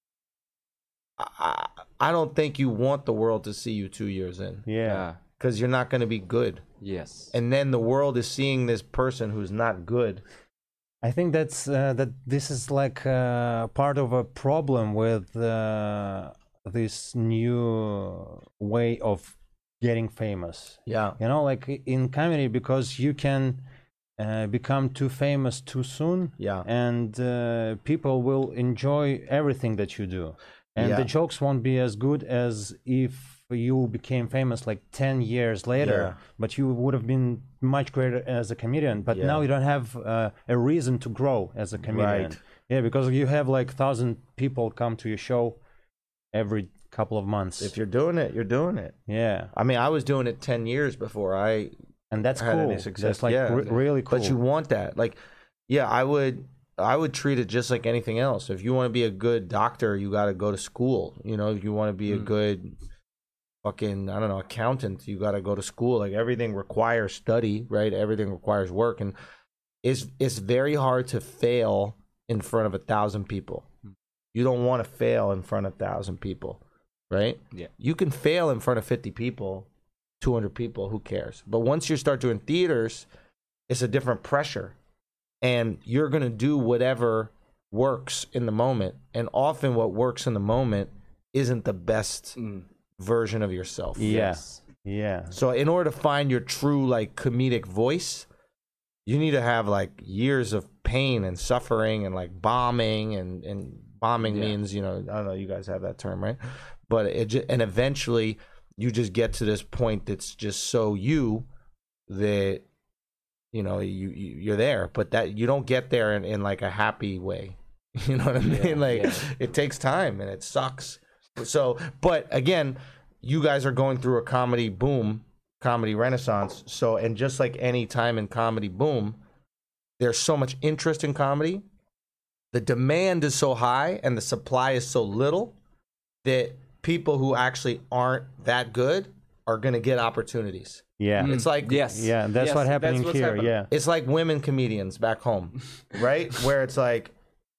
I I don't think you want the world to see you two years in yeah, Uh, because you're not going to be good. yes. And then the world is seeing this person who's not good. I think that's uh, that. This is like uh, part of a problem with uh, this new way of getting famous. Yeah, you know like i- in comedy because you can uh, become too famous too soon Yeah. and uh, people will enjoy everything that you do and the Yeah. jokes won't be as good as if you became famous like 10 years later Yeah. but you would have been much greater as a comedian but Yeah. now you don't have uh, a reason to grow as a comedian Right. yeah because you have like 1000 people come to your show every couple of months if you're doing it, you're doing it. yeah I mean, I was doing it ten years before I and that's had cool any success. that's like yeah, re- really cool But you want that, like, yeah, I would, I would treat it just like anything else. If you want to be a good doctor, you got to go to school. You know, if you want to Hmm. be a good fucking, I don't know, accountant, you got to go to school. Like everything requires study, right? Everything requires work, and it's it's very hard to fail in front of a thousand people. Hmm. You don't want to fail in front of a thousand people, right? Yeah. You can fail in front of fifty people, two hundred people. Who cares? But once you start doing theaters, it's a different pressure and you're going to do whatever works in the moment and often what works in the moment isn't the best Mm. version of yourself Yeah. Yes. Yeah. so in order to find your true like comedic voice you need to have like years of pain and suffering and like bombing and and bombing Yeah. means you know i don't know you guys have that term right but it ju- and eventually you just get to this point that's just so you that you know you, you you're there but that you don't get there in, in like a happy way you know what i mean like yeah. it takes time and it sucks so but again you guys are going through a comedy boom comedy renaissance so and just like any time in comedy boom there's so much interest in comedy the demand is so high and the supply is so little that people who actually aren't that good are going to get opportunities Yeah. it's like Mm. Yes. Yeah, that's Yes, what happening what's here. happening. Yeah. it's like women comedians back home, right? Where it's like